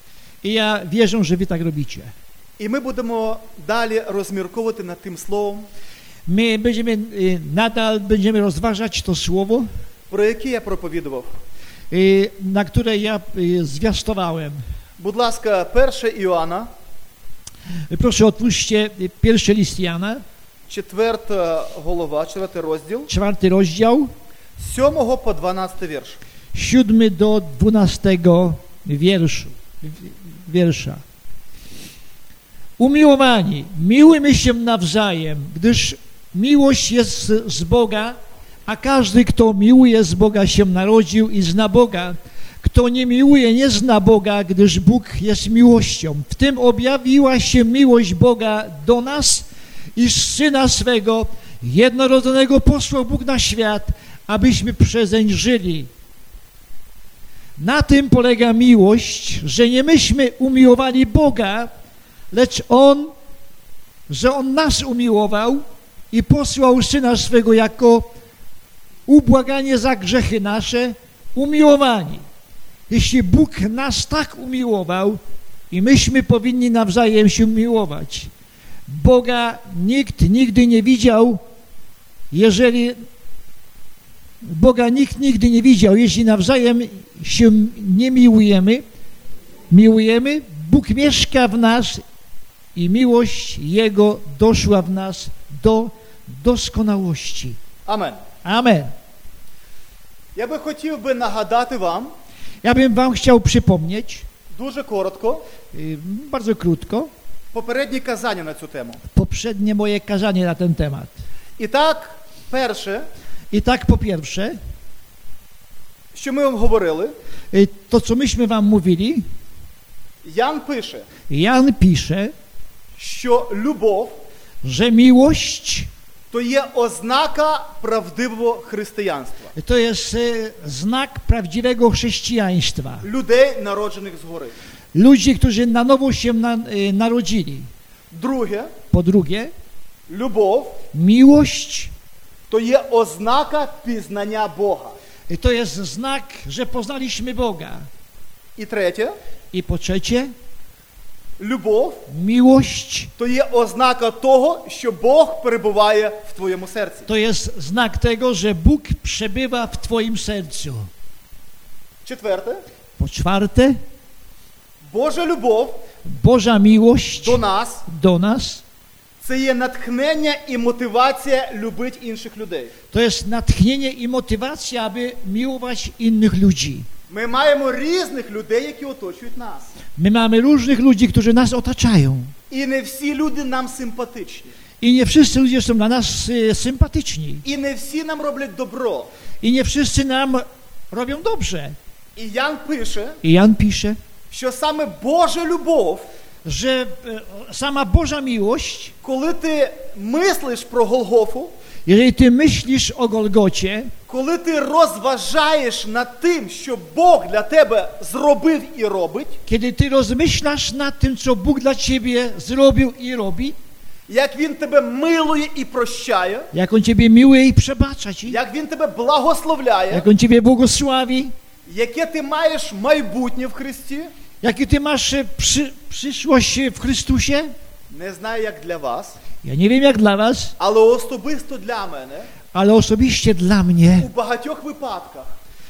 I ja wierzę, że wy tak robicie. І ми будемо далі розмірковувати над тим словом, My będziemy y, nadal będziemy rozważać to słowo, про яке я проповідував. y, na które ja y, zwiastowałem. Будь ласка, 1 Іоанна, Proszę otwórzcie y, pierwszy list Jana, 4 голова, 4 розділ, czwarty rozdział, з 7 по 12 вірш. siódmy do dwunastego wierszu, w- wiersza. Umiłowani, miłujmy się nawzajem, gdyż miłość jest z Boga, a każdy, kto miłuje z Boga się narodził i zna Boga. Kto nie miłuje, nie zna Boga, gdyż Bóg jest miłością. W tym objawiła się miłość Boga do nas, iż Syna swego jednorodzonego posłał Bóg na świat, abyśmy przezeń żyli. Na tym polega miłość, że nie myśmy umiłowali Boga, lecz On, że On nas umiłował i posłał Syna swego jako ubłaganie za grzechy nasze, umiłowani. Jeśli Bóg nas tak umiłował i myśmy powinni nawzajem się miłować. Boga nikt nigdy nie widział, jeżeli Boga nikt nigdy nie widział. Jeśli nawzajem się nie miłujemy, miłujemy, Bóg mieszka w nas i miłość Jego doszła w nas do doskonałości. Амен. Amen. Я би хотів би нагадати вам Ja bym Wam chciał przypomnieć, дуже коротко y, bardzo krótko, попередні казання на цю temu. poprzednie moje kazanie na ten temat. І так, перше, I tak po pierwsze, що ми вам говорили, y, to co myśmy Wam mówili, Ян пише, Jan pisze, що любов że miłość то є ознака правдивого християнства, To jest e, znak prawdziwego chrześcijaństwa. людей, народжених згори. Ludzi, którzy na nowo się na, e, narodzili. Друге, Po drugie, любов miłość то є ознака пізнання Бога. e, to jest znak, że poznaliśmy Boga. І третє, I po trzecie, любов miłość то є ознака того, що Бог перебуває в твоєму серці. to jest znak tego, że Bóg przebywa w Twoim sercu. Четверте, Po czwarte, Божа любов Boża miłość до нас do nas це є натхнення і мотивація любити інших людей. to jest natchnienie i motywacja, aby miłować innych ludzi. Ми маємо різних людей, які оточують нас. My mamy różnych ludzi, którzy nas otaczają. І не всі люди нам симпатичні. I nie wszyscy ludzie są dla nas y, sympatyczni. І не всі нам роблять добро. I nie wszyscy nam robią dobrze. І Ян пише, I Jan pisze, що sаме Божа любов, że y, sama Boża miłość, коли ти мислиш про Голгофу, jeżeli ty myślisz o Golgocie, коли ти розважаєш над тим, що Бог для тебе зробив і робить, kiedy ty rozmyślasz nad tym, co Bóg dla ciebie zrobił i robi, як Він тебе милує і прощає, jak On ciebie miłuje i przebacza ci, як Він тебе благословляє, jak On ciebie błogosławi, яке ти маєш майбутнє в Христі, jakie ty masz y, przy, przyszłość y, w Chrystusie. не знаю, як для вас, Ja nie wiem jak dla was, але особисто для мене ale osobiście dla mnie у багатьох випадках